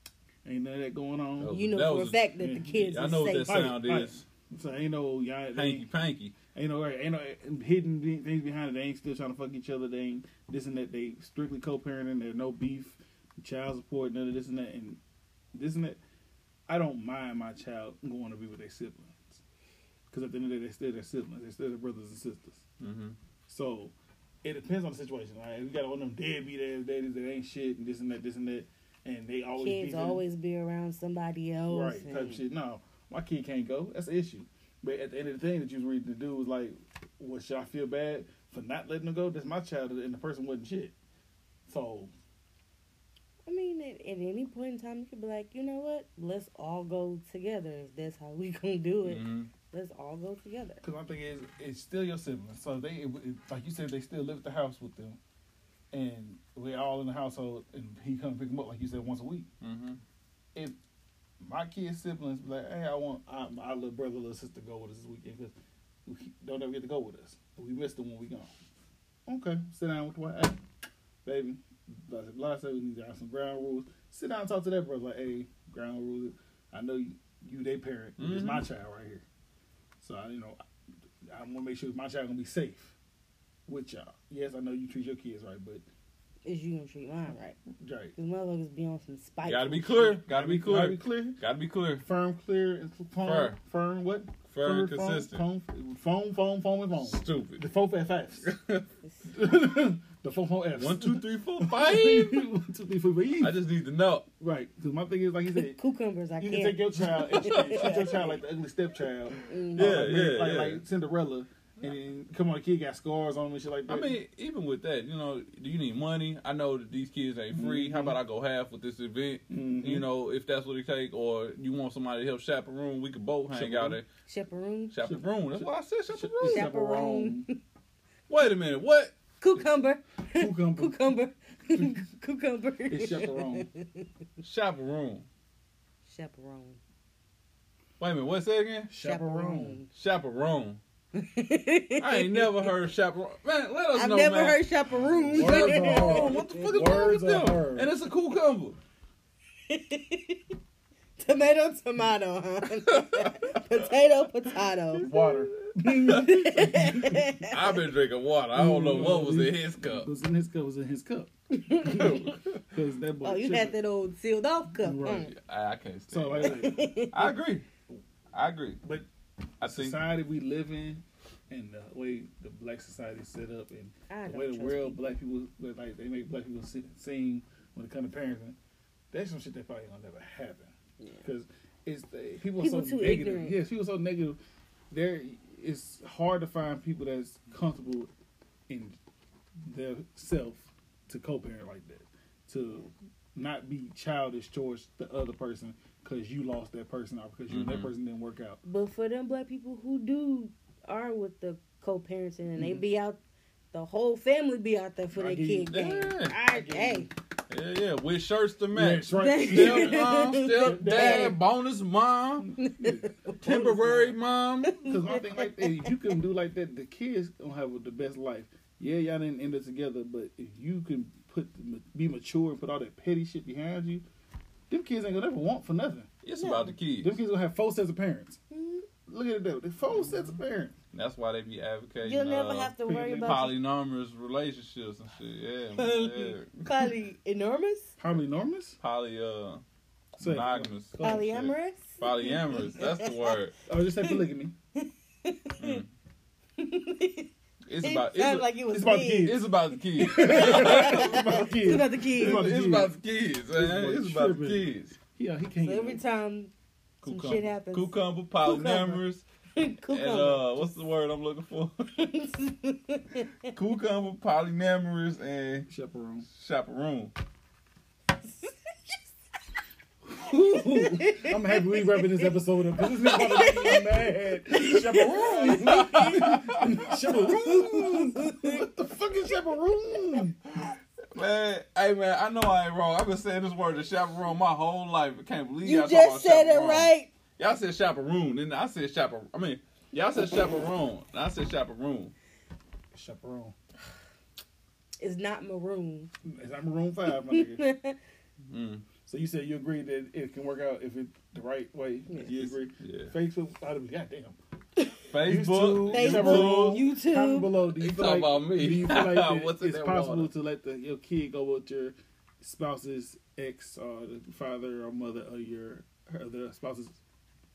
ain't none of that going on. you know Oh, that for a was- fact that the kids I are know what that safe. Right, sound right. is. So ain't no y'all, they Hanky ain't, panky. ain't no ain't no hidden be- things behind it. They ain't still trying to fuck each other. They ain't this and that. They strictly co-parenting. There's no beef, child support, none of this and that, and this and that. I don't mind my child going to be with their siblings because at the end of the day, they're still their siblings. They're still their brothers and sisters. Mm-hmm. So it depends on the situation. Like we got one of them deadbeat ass daddies that ain't shit and this and that, this and that, and they always Kids beefing. always be around somebody else. right type and- shit. No, my kid can't go. That's the issue. But at the end of the thing that you was reading to do was like, well, should I feel bad for not letting them go? That's my child, and the person wasn't shit. So I mean, at, at any point in time, you could be like, you know what? Let's all go together. If that's how we gonna do it, hmm let's all go together. Because my thing is, it's still your siblings. So they, it, it, like you said, they still live at the house with them, and we're all in the household. And he come pick them up, like you said, once a week. hmm If my kid's siblings be like, hey, I want I, my little brother, little sister, go with us this weekend because we don't ever get to go with us. We miss them when we gone. Okay, sit down with the wife, hey, baby. Like like I said, we need to have some ground rules. Sit down and talk to that brother. Like, hey, ground rules. I know you, you they parent. It's my Mm-hmm. child right here. So I, you know, I want to make sure my child gonna be safe with y'all. Yes, I know you treat your kids right, but Is you gonna treat mine right? right. Because motherfuckers be on some spike. Gotta be clear. Gotta be Gotta be clear. clear. Gotta be clear. Firm, clear, and firm. Firm, Firm. what? Firm and Firm, consistent. Foam, foam, foam, foam, and foam. The Stupid. four F F's. the four four F's. One, two, three, four, five. One, two, three, four, five. I just need to know. right. Because my thing is, like he said, Cucumbers, I you can can't. take your child and treat treat your child like the ugly stepchild. Mm. Yeah, Or like, yeah, like, yeah. like Cinderella. And then, come on, the kid got scars on him and shit like that. I mean, even with that, you know, do you need money? I know that these kids ain't free. How about I go half with this event? Mhm. You know, if that's what it take, or you want somebody to help chaperone, we could both hang out Chaperone. Chaperone, at chaperone. That's why I said Ch- chaperone. Chaperone. Wait a minute, what? cucumber, Cucumber. cucumber, cucumber. It's chaperone. Chaperone. Chaperone. Wait a minute, what's that again? Chaperone. Chaperone. I I ain't never heard chaperone. Man, let us I've know, never man. heard chaperone. Words are hard. What the fuck is wrong with Words are them? hard. And it's a cucumber. tomato, tomato, huh? potato, potato. Water. I've been drinking water. I don't know what was in his cup. was in his cup. Was in his cup. Because that boy. oh, you tripping. had that old sealed off cup. Mm. Right. I, I can't stand. So it. like, I agree. I agree. but I think society we live in, and the way the black society is set up, and I the don't way the trust world black people like they make black people se- seem when it comes to parenting, that's some shit that probably gonna never happen. Because it's the, people, People are so too negative. ignorant. Yes, people so negative. There, it's hard to find people that's comfortable in their self to co-parent like that, to not be childish towards the other person because you lost that person or because you and Mhm. that person didn't work out. But for them black people who do are with the co-parenting and they be out, the whole family be out there for Mm-hmm. I their get you. kid game. Yeah. I, hey, Yeah, yeah, with shirts to match. That's right. Step mom, step dad, bonus mom, temporary mom. Because my thing like that, if you can do like that, the kids gonna have the best life. Yeah, y'all didn't end up together, but if you can put be mature and put all that petty shit behind you, them kids ain't gonna ever want for nothing. It's about the kids. Them kids gonna have four sets of parents. Look at it though, they four sets of parents. That's why they be advocating. you'll never uh, have to worry family about polynomous relationships and shit. Yeah, yeah. poly enormous, Polynormous. poly uh, Say it. monogamous, polyamorous. polyamorous. That's the word. Oh, just say polygamy. Mm. It's It about sounded it's, like it was it's about me. the kids. it's about the kids. It's about It's kids. about the kids. about the It's kids. about the kids. man. boy It's about the tripping. kids. Yeah, he can't. So get every it. time some shit happens, Cucumber, polyamorous, and cucumber. uh, what's the word I'm looking for? Cucumber, polyamorous, and Chaperone. chaperone. I'm happy we wrapping this episode up. 'cause This nigga about to make me mad. Chaperone. chaperone. What the fuck is chaperone? Man, hey man, I know I ain't wrong. I've been saying this word to chaperone my whole life. I can't believe you y'all talking just about said it chaperone. right. Y'all said chaperone, and I said chaperone. I mean, y'all said chaperone, and I said chaperone. Chaperone. It's not maroon. It's not Maroon 5, my nigga. Mm. So you said you agree that it can work out if it the right way. You Yes. agree? Yeah. Facebook, I don't, goddamn. Facebook, YouTube, Facebook, Chaperone. YouTube. Comment YouTube. below. Do you You feel talking like, about me. Do you feel like that What's in it's that possible water? to let the, your kid go with your spouse's ex or the father or mother of your her other spouse's